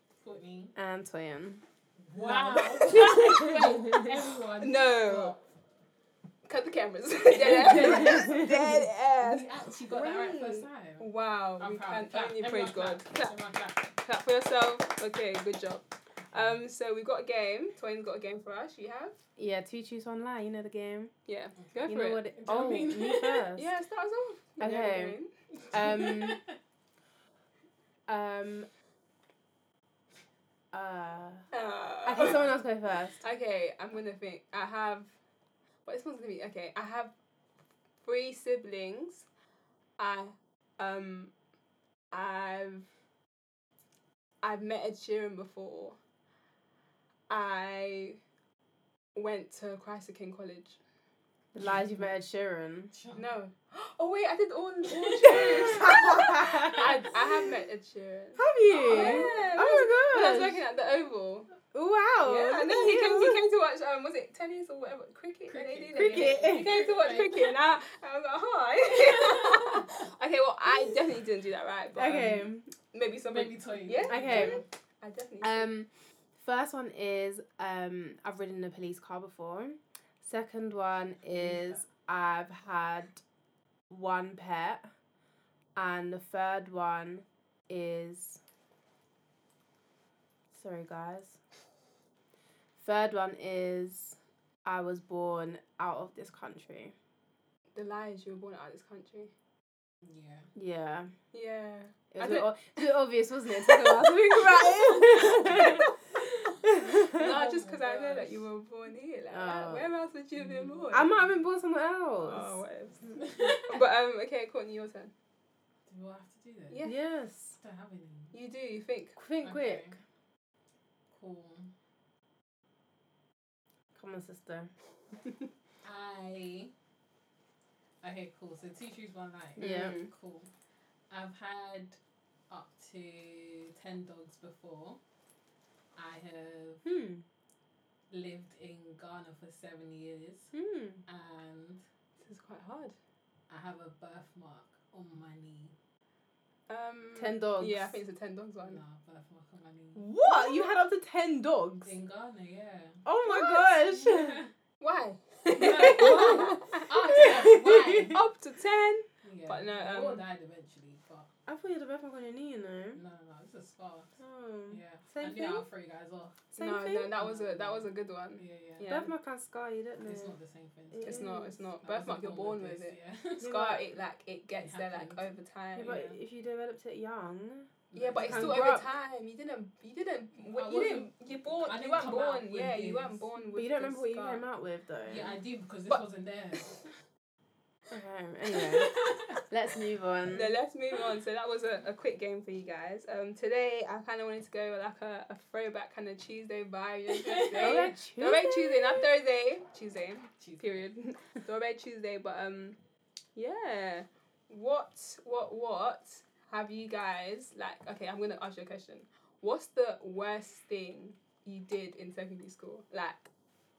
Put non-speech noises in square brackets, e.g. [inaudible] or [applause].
Courtney. And Toyin. Wow. [laughs] Everyone. No. Stop. Cut the [laughs] cameras. [laughs] Dead [laughs] air. Dead air. We actually got that right first time. Wow, I'm we proud. can Clap. only Everyone praise God. clap. Clap, Everyone clap. clap for yourself. Okay, good job. Um, so we've got a game. Toyin's got a game for us. You have? Yeah, two choose one lie. You know the game. Yeah. Go for you know it. what? It, Do you know oh, what I me mean? [laughs] first. Yeah, start us off. You know the Okay. game. [laughs] [laughs] Um, Um. Uh. Uh, Okay, someone else go first. Okay, I'm gonna think. I have. What this one's gonna be? Okay, I have three siblings. I um, I've I've met Ed Sheeran before. I went to Christ the King College. The lies you've met Ed Sheeran. [laughs] [laughs] No. [gasps] Oh wait, I did all all Sheeran. I, I have met Ed Sheeran. Have you? Yeah, oh When I my was gosh. working at the Oval. Wow. Yeah, and then he came, he [laughs] came to watch, um, was it tennis or whatever? Cricket? Did they do that? Cricket. He came to watch cricket, and I, I was like, [laughs] hi. okay, well, I definitely didn't do that right, but um, Okay. maybe somebody. Maybe Toyin. Yeah. Okay. I definitely. Um, first one is um, I've ridden a police car before. Second one is I've had one pet, and the third one is sorry guys. Third one is I was born out of this country. the lies you were born out of this country. Yeah. [laughs] Yeah, Yeah. it I was a don't- bit, o- it was a bit obvious, wasn't it? [laughs] It took a while to [laughs] [laughs] think about it. Not Oh just because my I know that gosh. you were born here. Like, Oh. where else would you have been born? I might have been born somewhere else. Oh, whatever. but um, okay, Courtney, your turn. Do I have to do this? Yeah. Yes. I don't have any. You do. You think. Think quick. Okay. Cool. Come on, sister. I. Okay, cool. So two choose one light. Yeah. Mm. Cool. I've had up to ten dogs before. I have Hmm. lived in Ghana for seven years, Hmm. and This is quite hard. I have a birthmark on my knee. Um, Ten dogs. Yeah, I think it's a ten Oh. dogs one. No, birthmark on my knee. What? You had up to ten dogs? In Ghana, yeah. [laughs] Oh my What? gosh. [laughs] [laughs] Why? why? Why? [laughs] [laughs] Up to ten. Ah, yeah. But no, they all um, died eventually. But I thought you had a birthmark on your knee, you know. no, no, no, it's a scar. Oh. Yeah, Same I knew I thing? Mm. was three guys off. Same no, thing. no, that was a that was a good one. Yeah, yeah. Yeah. Birthmark and scar, you don't know. It's not the same thing. It It's not. It's I not. wasn't Birthmark, you're born with this, it. [laughs] Yeah. Yeah, Scar, but- it like it gets It there like happens. over time. yeah, Yeah, but if you developed it young, but you it's can still grow over up. time. You didn't. You didn't. I You didn't. You born. I You didn't weren't come out born. with Yeah, you this. weren't born with. but you don't remember what you scar. came out with though. Yeah, I do because this But- wasn't there. Okay. [laughs] [laughs] Anyway, let's move on. No, let's move on. So that was a, a quick game for you guys. Um, today I kind of wanted to go like a, a throwback kind of Tuesday vibe. You [laughs] know, Oh, Tuesday. yeah, Throwback Tuesday, not Thursday. Tuesday. Jeez. period. Throwback Tuesday, but um, yeah. What what what have you guys like? Okay, I'm gonna ask you a question. What's the worst thing you did in secondary school? Like,